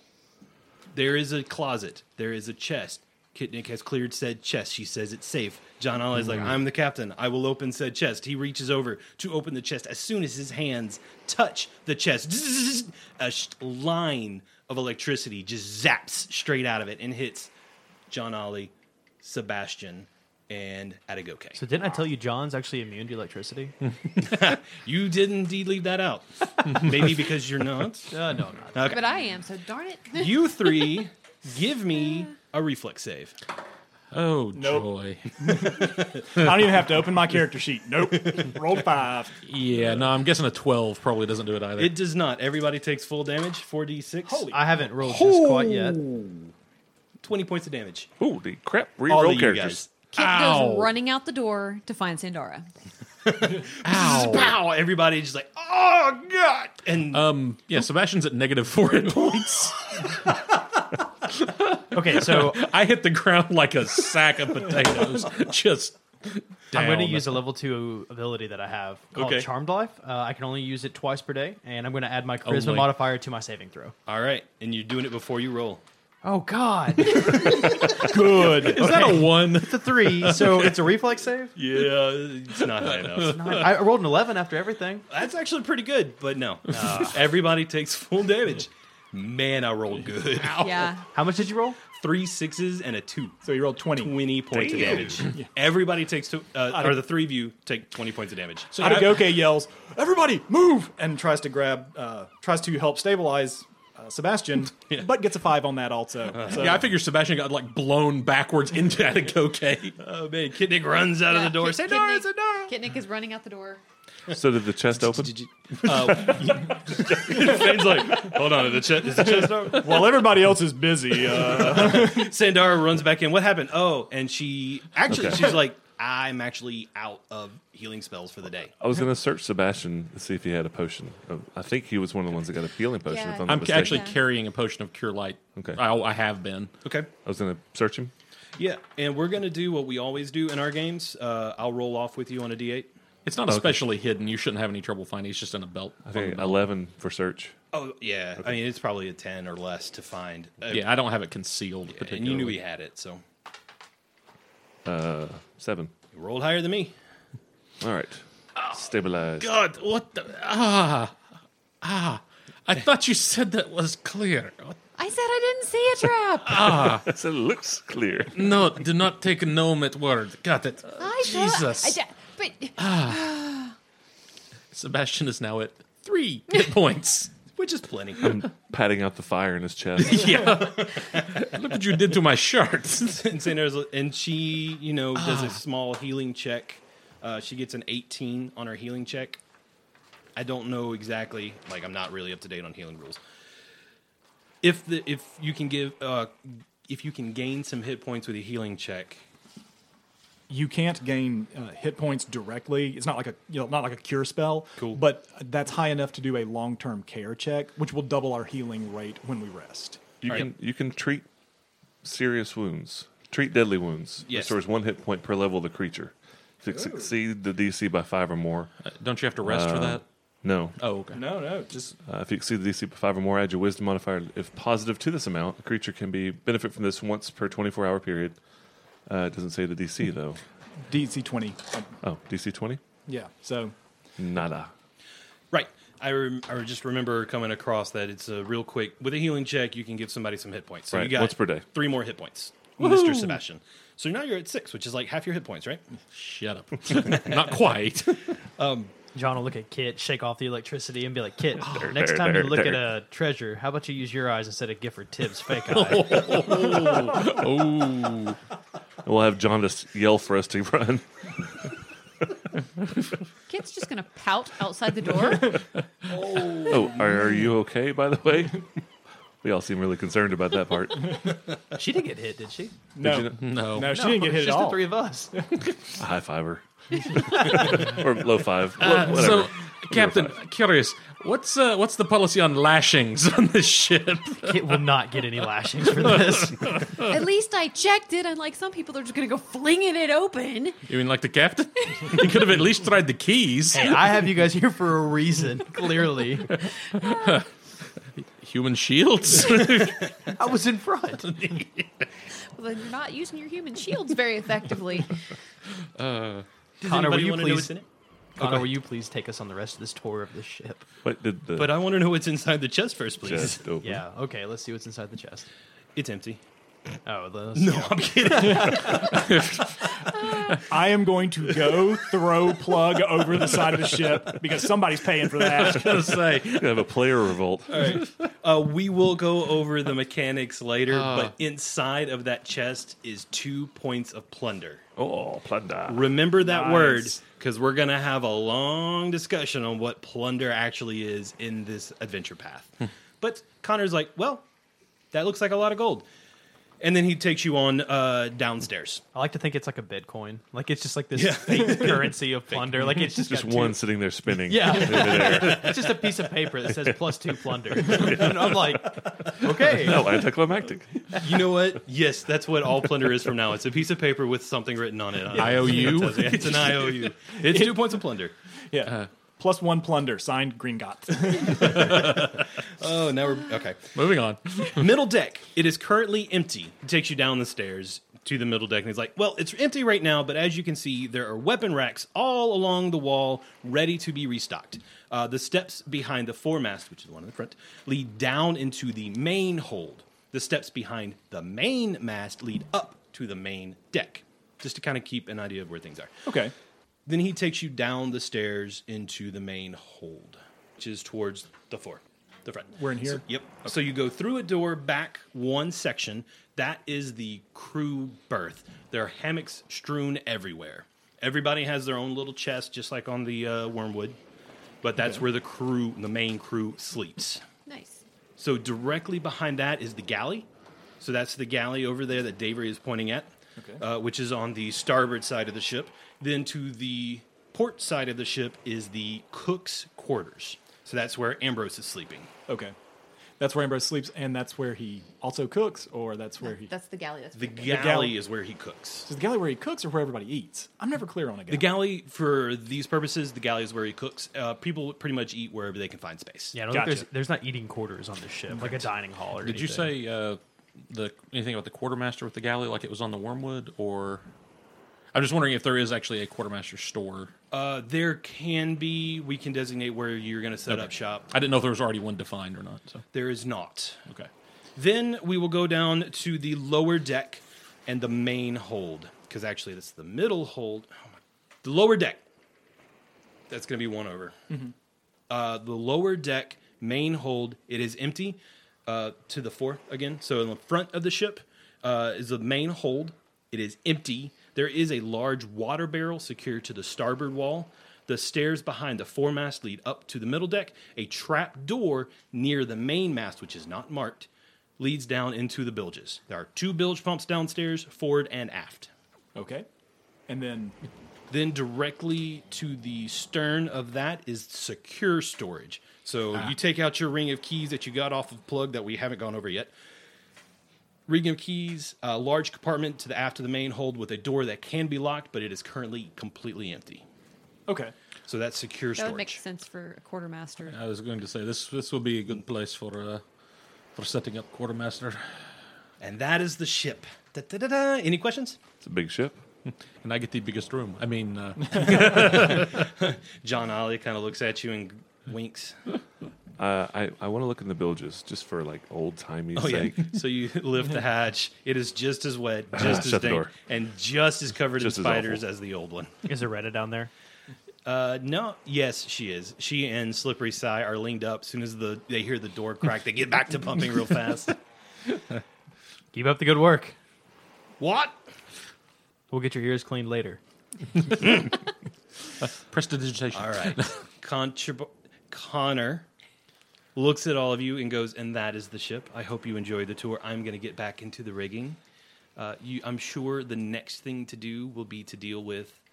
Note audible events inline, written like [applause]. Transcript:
there is a closet. There is a chest. Kitnick has cleared said chest. She says it's safe. John Ollie's like, I'm the captain. I will open said chest. He reaches over to open the chest. As soon as his hands touch the chest, [laughs] a sh- line of electricity just zaps straight out of it and hits John Ollie, Sebastian, and Atagoke. So didn't I tell you John's actually immune to electricity? uh, You did indeed leave that out. Maybe because you're not. no, I'm not. but I am, so darn it. [laughs] You three, give me a reflex save. Oh, joy. I don't even have to open my character sheet. Nope. [laughs] Rolled five. Yeah, no, I'm guessing a 12 probably doesn't do it either. It does not. Everybody takes full damage, 4d6. I haven't rolled just quite yet. 20 points of damage. Holy crap! All Reroll of you characters. guys. Kit Ow. goes running out the door to find Sandara. Ow. Pow! Everybody just like, oh, God! And Um, yeah, Sebastian's at negative four [laughs] hit points. Okay, so I hit the ground like a sack of potatoes. Just down. I'm going to use a level two ability that I have called Okay. Charmed Life. Uh, I can only use it twice per day, and I'm going to add my charisma Only. modifier to my saving throw. all right, and you're doing it before you roll. Oh God, Good. Is that a one? it's a three, so it's a reflex save. Yeah, it's [laughs] not high enough. I I rolled an eleven after everything. That's actually pretty good, but no. Uh, [laughs] Everybody takes full damage. Man, I rolled good. Yeah. How much did you roll? Three sixes and a two. So you rolled 20. 20 points of damage. Everybody takes, two, uh, or the three of you take 20 points of damage. So I- Adagoke yells, "Everybody move!" and tries to grab, uh, tries to help stabilize uh, Sebastian, but gets a five on that also. So yeah, I figure Sebastian got like blown backwards into Atacoke. Oh man, Kidnick runs out Yeah, of the door. Kit- Say Kitnik- Dora, say Dora. Kitnik is running out the door. [laughs] So did the chest open? Fane's like, hold on, is the chest, is the chest open? while everybody else is busy, uh, Sandara runs back in. What happened? Oh, and she actually, Okay. she's like, I'm actually out of healing spells for the day. I was gonna search Sebastian to see if he had a potion. Oh, I think he was one of the ones that got a healing potion. Yeah. If I'm, not I'm mistaken. actually carrying a potion of Cure Light. Okay. I, I have been. Okay. I was gonna search him. Yeah, and we're gonna do what we always do in our games. Uh, I'll roll off with you on a D8. It's not especially hidden. You shouldn't have any trouble finding. it. It's just in a belt. I think eleven for search. Oh yeah, I mean it's probably a ten or less to find. Uh, Yeah, I don't have it concealed. particularly. and you knew he had it, so Seven. you rolled higher than me. All right. Oh, Stabilize. God, what the ah ah! I thought you said that was clear. I said I didn't see a trap. It looks clear. No, do not take a gnome at word. Got it. I said- Oh, Jesus. I said- but Sebastian is now at three hit points. Which is [laughs] plenty. Patting out the fire in his chest. yeah. Look what you did to my shirt. [laughs] and Sandra's, and she, you know, does Ah. a small healing check. Uh, she gets an 18 on her healing check. I don't know exactly. Like, I'm not really up to date on healing rules. If the if you can give uh, if you can gain some hit points with a healing check, you can't gain uh, hit points directly. It's not like a you know not like a cure spell. Cool. But that's high enough to do a long term care check, which will double our healing rate when we rest. You can you can treat serious wounds Treat deadly wounds. Yes. Restores one hit point per level of the creature. If you succeed the DC by five or more. Don't you have to rest for uh, that? No. Oh, okay. No, no, just Uh, if you exceed the DC by five or more, add your wisdom modifier. If positive to this amount, a creature can be benefit from this once per 24 hour period. Uh, it doesn't say the DC, though. DC twenty. um, Oh, DC 20? Yeah, so Nada. Right. I, rem- I just remember coming across that it's a real quick with a healing check you can give somebody some hit points. So you Right, got once per day. Three more hit points, Mister Sebastian. So now you're at six, which is like half your hit points, right? Shut up. [laughs] Not quite. John will look at Kit, shake off the electricity, and be like, "Kit, next there, time there, you look there." at a treasure, how about you use your eyes instead of Gifford Tibbs' fake eye?" Oh. we'll have John just yell for us to [laughs] run. Kit's just gonna pout outside the door. Oh, are, are you okay, by the way? we all seem really concerned about that part. she didn't get hit, did she? no, No. no, she didn't get It's hit just at the all. three of us. High fiver. [laughs] or low five. Uh, Whatever. so, Captain, curious, what's uh, what's the policy on lashings [laughs] on this ship? Kit will not get any lashings for this. At least I checked it. Unlike some people, they're just gonna go flinging it open. You mean like the captain? [laughs] you could have at least tried the keys. Hey, I have you guys here for a reason. [laughs] Clearly, Human shields. [laughs] I was in front. Well, then you're not using your human shields very effectively. Connor, will Anybody you wanna know what's please? in it? Connor, will you please take us on the rest of this tour of this ship? What did the But uh, I want to know what's inside the chest first, please. [laughs] chest open? Yeah. Okay. Let's see what's inside the chest. It's empty. Oh, the I'm kidding. I am going to go throw plug over the side of the ship because somebody's paying for that. I was gonna [laughs] say, You have a player revolt. Uh, we will go over the mechanics later, but inside of that chest is two points of plunder. Oh, plunder. Remember that Nice. word because we're going to have a long discussion on what plunder actually is in this adventure path. but Connor's like, well, that looks like a lot of gold. And then he takes you on uh, downstairs. I like to think it's like a Bitcoin. Like it's just like this [laughs] fake currency of plunder. Like it's just Just got two- one sitting there spinning. [laughs] Yeah, Midair. it's just a piece of paper that [laughs] says plus two plunder. and I'm like, okay, [laughs] Oh, anticlimactic. You know what? yes, that's what all plunder is from now. It's a piece of paper with something written on it. IOU. It's an IOU. It's two points of plunder. Yeah. Plus one plunder, signed [laughs] Gringotts. Oh, now we're okay. Moving on. middle deck. It is currently empty. He takes you down the stairs to the middle deck, and he's like, "Well, it's empty right now, but as you can see, there are weapon racks all along the wall, ready to be restocked." Uh, the steps behind the foremast, which is the one in the front, lead down into the main hold. The steps behind the main mast lead up to the main deck, just to kind of keep an idea of where things are. Okay. Then he takes you down the stairs into the main hold, which is towards the fore, the front. We're in here? So- yep. So you go through a door back one section. That is the crew berth. There are hammocks strewn everywhere. Everybody has their own little chest, just like on the uh, Wormwood, but that's where the crew, the main crew, sleeps. [laughs] Nice. So directly behind that is the galley. So that's the galley over there that Davery is pointing at, uh, which is on the starboard side of the ship. Then to the port side of the ship is the cook's quarters. So that's where Ambrose is sleeping. Okay. That's where Ambrose sleeps, and that's where he also cooks, or that's where he. That's the galley. That's The pretty galley, galley- is where he cooks. Is the galley where he cooks or where everybody eats? I'm never clear on a The galley. galley, for these purposes, the galley is where he cooks. Uh, people pretty much eat wherever they can find space. yeah. I don't think Gotcha. there's there's not eating quarters on this ship, like a dining hall or Did you anything. say uh, the anything about the quartermaster with the galley, like it was on the Wormwood, or? I'm just wondering if there is actually a quartermaster store. Uh, there can be, we can designate where you're going to set up shop. I didn't know if there was already one defined or not. So There is not. okay. Then we will go down to the lower deck and the main hold, because actually that's the middle hold. Oh my, the lower deck. That's going to be one over. Uh, the lower deck, main hold, it is empty uh, to the fore again. So in the front of the ship uh, is the main hold. It is empty. There is a large water barrel secured to the starboard wall. The stairs behind the foremast lead up to the middle deck. A trap door near the main mast, which is not marked, leads down into the bilges. There are two bilge pumps downstairs, forward and aft. Okay. And then Then directly to the stern of that is secure storage. Ah. So you take out your ring of keys that you got off of plug that we haven't gone over yet. Regan keys a large compartment to the aft of the main hold with a door that can be locked, but it is currently completely empty. Okay. So that's secure That would storage. make sense for a quartermaster. I was going to say this. This will be a good place for uh, for setting up quartermaster. And that is the ship. Da-da-da-da. Any questions? It's a big ship. And I get the biggest room. I [laughs] mean, uh, John Ollie kind of looks at you and [laughs] winks. Uh, I I want to look in the bilges just for like old timey Oh yeah. [laughs] sake. So you lift the hatch. It is just as wet, just as Ah, Shut the dank, door. and just as covered Just in as spiders awful. as the old one. Is Aretta down there? Uh, no. Yes, she is. She and Slippery Sigh are linked up. As soon as the they hear the door crack, they get back to pumping real fast. Keep up the good work. what? We'll get your ears cleaned later. prestidigitation. All right. Contrib- Connor looks at all of you and goes, and that is the ship. I hope you enjoyed the tour. I'm going to get back into the rigging. Uh, you, I'm sure the next thing to do will be to deal with